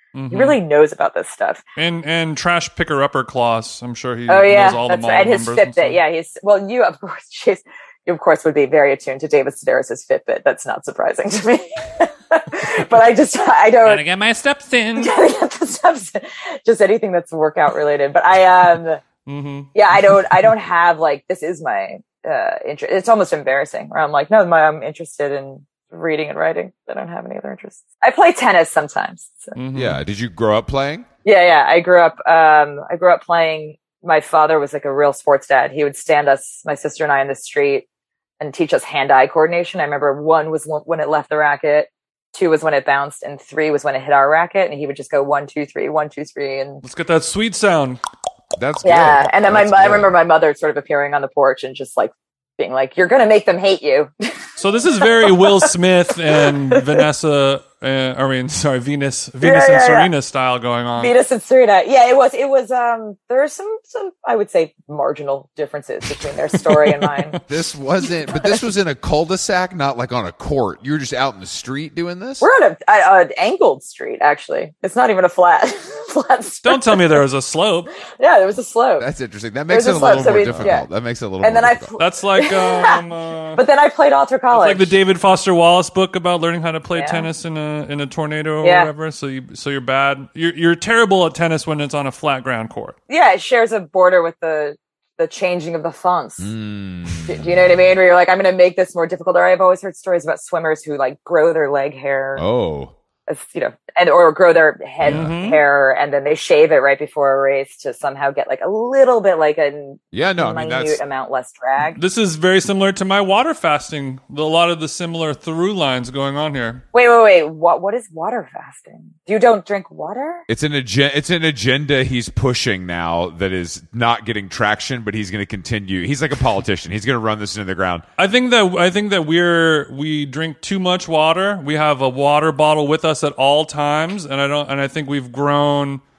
Mhm. He really knows about this stuff. And and trash picker upper claws. I'm sure he Oh yeah, knows all the that's mall right. And his numbers and Fitbit. stuff. Yeah, he's well. You of course, geez, you of course would be very attuned to David Sedaris's Fitbit. That's not surprising to me. but I just I Gotta don't get my steps in. just anything that's workout related. But I um hmm yeah I don't I don't have like this is my uh interest. It's almost embarrassing where I'm like no my, I'm interested in reading and writing. I don't have any other interests. I play tennis sometimes. So. Mm-hmm. yeah. Did you grow up playing? Yeah, yeah. I grew up. Um, I grew up playing. My father was like a real sports dad. He would stand us, my sister and I, in the street and teach us hand-eye coordination. I remember one was lo- when it left the racket, two was when it bounced, and three was when it hit our racket. And he would just go one, two, three, one, two, three, and Let's get that sweet sound. That's yeah. good. And then my That's mo- I good. remember my mother sort of appearing on the porch and just like being like, "You're gonna make them hate you." Mm. So this is very Will Smith and Vanessa. Uh, I mean, sorry, Venus, Venus Yeah, and yeah, yeah. Serena style going on. Venus and Serena. Yeah, it was. It was. Um, there are some some I would say marginal differences between their story and mine. This wasn't, but this was in a cul-de-sac, not like on a court. You were just out in the street doing this. We're on a, a, an angled street, actually. It's not even a flat flat street. Don't tell me there was a slope. Yeah, there was a slope. That's interesting. That makes There's it a a slope, little so more we- difficult. yeah. That makes it a little. and more then I, difficult. pl- That's like um, uh, but then I played altar college. like the David Foster Wallace book about learning how to play Yeah. tennis in a in a tornado or Yeah. whatever. So you so you're bad. You're you're terrible at tennis when it's on a flat ground court. yeah, it shares a border with the the changing of the fonts. Mm. Do, do you know what I mean? Where you're like, I'm going to make this more difficult. Or I've always heard stories about swimmers who like grow their leg hair Oh, as, you know, and or grow their head Mhm. hair, and then they shave it right before a race to somehow get like a little bit like a Yeah, no, I mean minute that's amount less drag. This is very similar to my water fasting. A lot of the similar through lines going on here. Wait, wait, wait. What what is water fasting? You don't drink water? it's an agenda. It's an agenda he's pushing now that is not getting traction, but he's going to continue. He's like a politician. He's going to run this into the ground. I think that I think that we're we drink too much water. We have a water bottle with us at all times, and I don't. And I think we've grown.